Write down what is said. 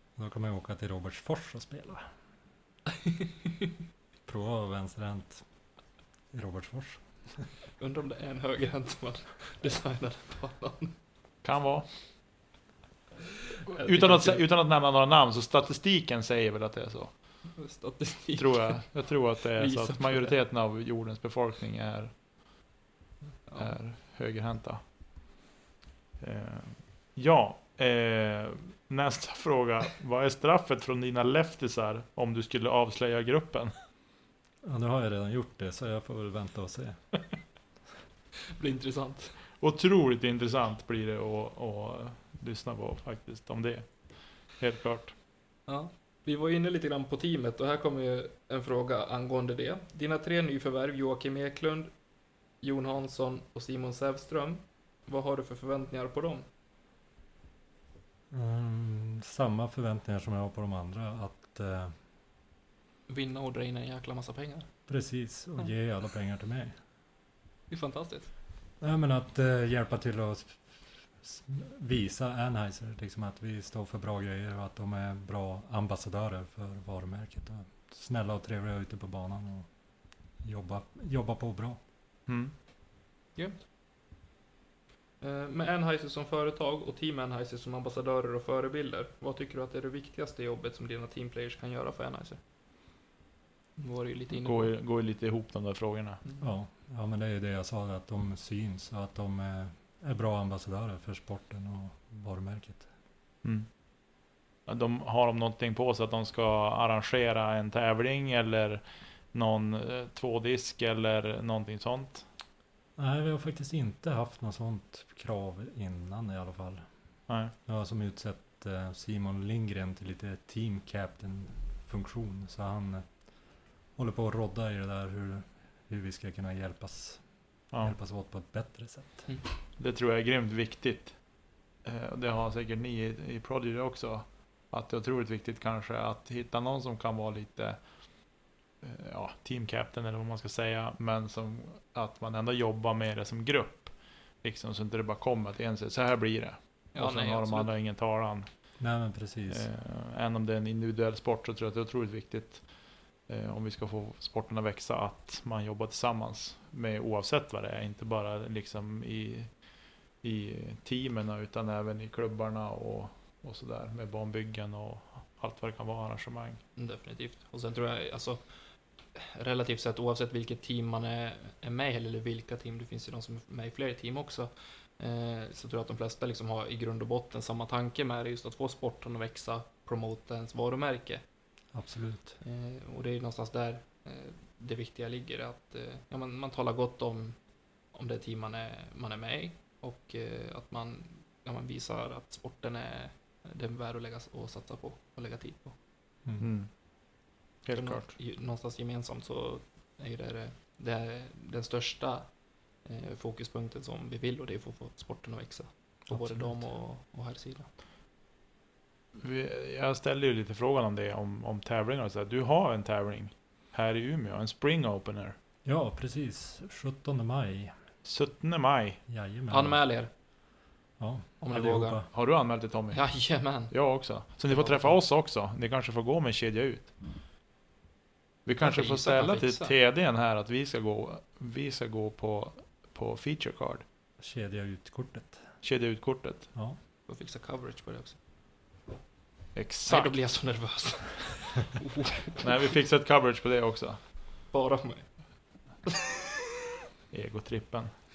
då kan man ju åka till Robertsfors och spela. Prova att vara vänsterhänt i Robertsfors. Undrar om det är en högerhänt som har designat banan. Kan vara. Jag Utan tycker att, sä- det- utan att nämna några namn, så statistiken säger väl att det är så. Statistik. Tror jag. Jag tror att det är så Visa att på majoriteten av jordens befolkning är, Ja. är högerhänta. Eh, ja, eh, nästa fråga. Vad är straffet från dina leftisar om du skulle avslöja gruppen? Ja, nu har jag redan gjort det så jag får väl vänta och se. Det blir intressant. Otroligt intressant blir det att, att lyssna på faktiskt om det. Helt klart. Ja. Vi var inne lite grann på teamet och här kommer ju en fråga angående det. Dina tre nyförvärv, Joakim Eklund, Jon Hansson och Simon Sävström. Vad har du för förväntningar på dem? Mm, samma förväntningar som jag har på de andra att eh, Vinna och dra in en jäkla massa pengar. precis och ge alla pengar till mig. Det är fantastiskt. Nej men att eh, hjälpa till att s- s- visa Anheuser liksom att vi står för bra grejer och att de är bra ambassadörer för varumärket. Och snälla och trevliga ute på banan och jobba, jobba på bra. Mm. Grymt. Eh, Med Anheuser som företag och Team Anheuser som ambassadörer och förebilder, vad tycker du att är det viktigaste jobbet som dina teamplayers kan göra för Anheuser? Nu var det ju lite inne Går, på. Mm. ju- går ju lite ihop de där frågorna. Ja, ja men det är ju det jag sa att de syns och att de är, är bra ambassadörer för sporten och varumärket. Ja, De, har de någonting på sig att de ska arrangera en tävling eller någon eh, tvådisk eller någonting sånt? Nej vi har faktiskt inte haft något sånt krav innan i alla fall. Nej. Jag har som utsett eh, Simon Lindgren till lite team captain funktion. Så han eh, håller på att rodda i det där hur, hur vi ska kunna hjälpas, Ja, hjälpas åt på ett bättre sätt. det tror jag är grymt viktigt. Eh, och Det har säkert ni i, i Prodigy också. Att det är otroligt viktigt kanske att hitta någon som kan vara lite eh, ja, team captain eller vad man ska säga. Men som, att man ändå jobbar med det som grupp. Liksom så inte det bara kommer att en säger så här blir det. och sen har de absolut. andra ingen talan. Nej men precis. Eh, även om det är en individuell sport så tror jag att det är otroligt viktigt eh, om vi ska få sporten att växa att man jobbar tillsammans med oavsett vad det är. Inte bara liksom i, i teamen utan även i klubbarna och, och sådär med banbyggen och allt vad det kan vara arrangemang. Definitivt. Och sen tror jag, alltså, relativt sett oavsett vilket team man är, är med i, eller vilka team, det finns ju de som är med i fler team också, eh, så tror jag att de flesta liksom har i grund och botten samma tanke med det, just att få sporten att växa, promota ens varumärke. Absolut. Eh, och det är ju någonstans där eh, det viktiga ligger, att eh, ja, man, man talar gott om, om det team man är, man är med i och eh, att man, ja, man visar att sporten är den är värd att lägga s- och satsa på och lägga tid på. Mm. Helt För nå- klart. ju- Någonstans gemensamt så är ju det, det, det är den största eh, fokuspunkten som vi vill och det är för att få sporten att växa. På både Absolut. dam och, och herrsidan. Vi, jag ställde ju lite frågan om det, om, om tävlingar och sådär. Du har en tävling här i Umeå, en Spring Opener. Ja precis. 17 maj. 17 maj. Jajamän. Anmäl er! Ja, Om ni allihopa. vågar. Har du anmält dig Tommy? Jajamän. Jag också. Så ni får träffa oss också. Ni kanske får gå med en kedja ut. Vi kanske Kanske får Isak kan ställa till fixa. TDn här att vi ska gå, vi ska gå på, på feature card. Kedja ut kortet. Kedja ut kortet. Ja. Får fixa coverage på det också. Nej, Exakt. då blir jag så nervös. Oh, Nej, vi fixar ett coverage på det också. Bara för mig. Egotrippen.